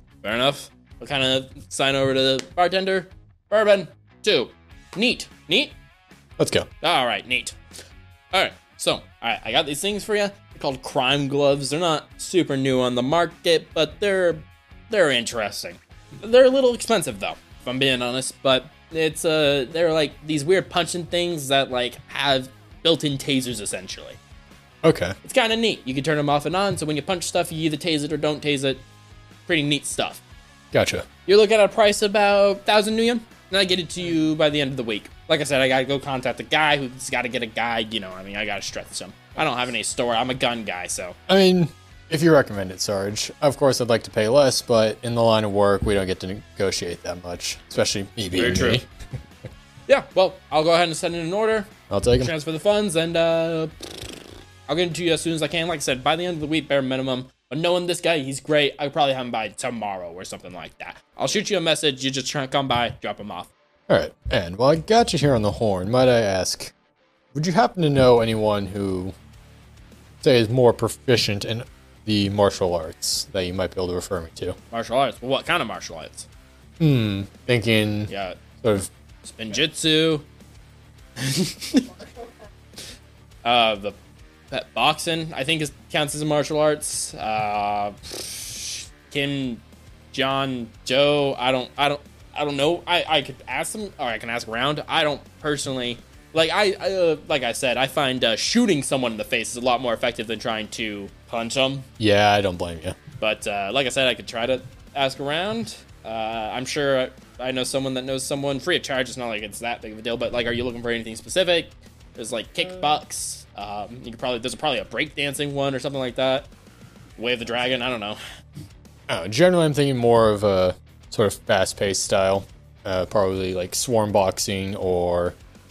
Fair enough. We'll kind of sign over to the bartender. Bourbon, two. Neat. Neat? Let's go. All right, neat. All right, so all right, I got these things for you. They're called crime gloves. They're not super new on the market, but they're they're interesting. They're a little expensive though, if I'm being honest. But it's uh they're like these weird punching things that like have built-in tasers essentially. Okay. It's kind of neat. You can turn them off and on, so when you punch stuff, you either tase it or don't tase it. Pretty neat stuff. Gotcha. You're looking at a price of about thousand new yen, and I get it to you by the end of the week. Like I said, I gotta go contact the guy who's got to get a guy. You know, I mean, I gotta stretch him. I don't have any store. I'm a gun guy, so I mean, if you recommend it, Sarge, of course I'd like to pay less, but in the line of work, we don't get to negotiate that much, especially me being Very true. me. yeah. Well, I'll go ahead and send in an order, I'll take him. transfer the funds, and uh, I'll get it to you as soon as I can. Like I said, by the end of the week, bare minimum. But knowing this guy, he's great. I'll probably have him by tomorrow or something like that. I'll shoot you a message. You just try and come by, drop him off. All right, and while I got you here on the horn, might I ask, would you happen to know anyone who, say, is more proficient in the martial arts that you might be able to refer me to? Martial arts. Well, what kind of martial arts? Thinking Yeah, sort of it's ninjutsu. uh, the pet boxing, I think, is, counts as a martial arts. Uh, Kim, John, Joe. I don't, I don't, I don't know. I, I could ask them, or I can ask around. I don't personally like. I, I uh, like I said, I find uh, shooting someone in the face is a lot more effective than trying to punch them. yeah, I don't blame you. But uh, like I said, I could try to ask around. Uh, I'm sure I, I know someone that knows someone. Free of charge, it's not like it's that big of a deal. But like, are you looking for anything specific? There's like kickbox. Um, you could probably there's probably a breakdancing one or something like that. Way of the Dragon. I don't know. Uh, generally, I'm thinking more of a sort of fast-paced style, uh, probably like swarm boxing or